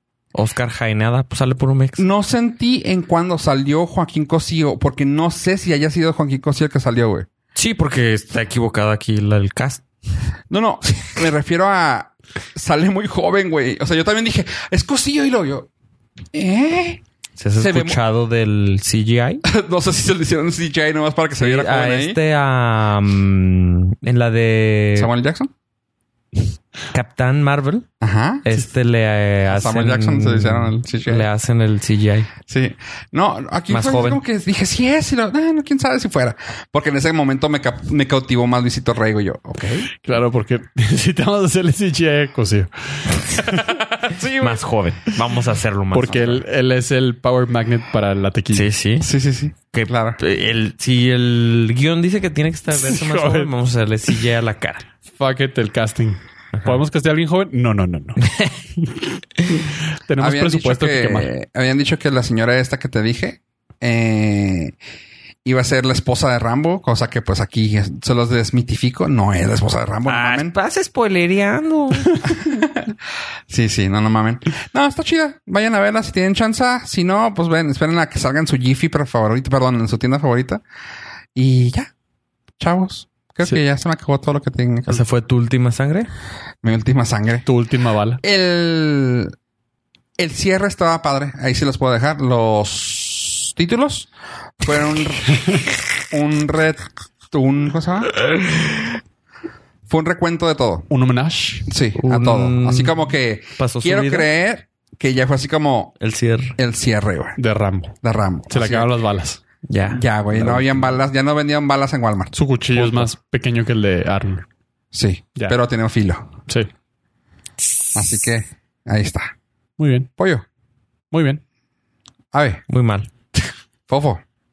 Oscar Jaenada. Pues sale por un ex. No sentí en cuando salió Joaquín Cosío, porque no sé si haya sido Joaquín Cosío el que salió, güey. Sí, porque está equivocado aquí la- el cast. No, no, me refiero a. Sale muy joven, güey. O sea, yo también dije, es cosillo y lo yo. ¿Eh? ¿Se has Se ve escuchado del CGI? No sé si se le hicieron CGI nomás para que se viera joven a ahí. este, a. mm, en la de. Samuel Jackson. Capitán Marvel. Ajá. Este le eh, A hacen... Samuel Jackson se le hicieron el CGI. Le hacen el CGI. Sí. No, aquí Más fue joven. como que dije, sí es. Y lo, "Ah, no, quién sabe si fuera. Porque en ese momento me, cap- me cautivó más Luisito Rey, güey. Yo, ok. Claro, porque necesitamos hacerle CGI cosío. Más joven. Vamos a hacerlo más Porque joven. él, él es el power magnet para la tequila. Sí, sí. Sí, sí, sí. Que Claro. el- si el guión dice que tiene que estar verse más Joven. joven, vamos a hacerle CGI a la cara. Fuck it, el casting. ¿Podemos castear a alguien joven? No, no, no, no. Tenemos Habían dicho presupuesto que quemar. Habían dicho que la señora esta que te dije eh, iba a ser la esposa de Rambo, cosa que pues aquí se los desmitifico. No es la esposa de Rambo, no Ah, mamen. Ah, Estás spoilereando. Sí, sí, no, no mamen. No, está chida. Vayan a verla si tienen chance. Si no, pues ven, esperen a que salga en su Jiffy pero favorito, perdón, en su tienda favorita. Y ya, chavos. Creo Sí. que ya se me acabó todo lo que tenía. que hacer. ¿Esa fue tu última sangre? Mi última sangre. Tu última bala. El, el cierre estaba padre. Ahí sí los puedo dejar. Los títulos fueron un red. Un, ¿Cómo se llama? Fue un recuento de todo. Un homenaje. Sí, a Un- todo. Así como que Pasó su quiero vida. creer que ya fue así como El cierre. el cierre, güey, de Rambo. de Rambo. Se le Así- acabaron las balas. Ya. Ya, güey. No habían balas, ya no vendían balas en Walmart. Su cuchillo es más pequeño que el de Arnold. Sí, Ya. pero tenía filo. Sí. Así que ahí está. Muy bien. Pollo, Muy bien. ave, Muy mal. fofo.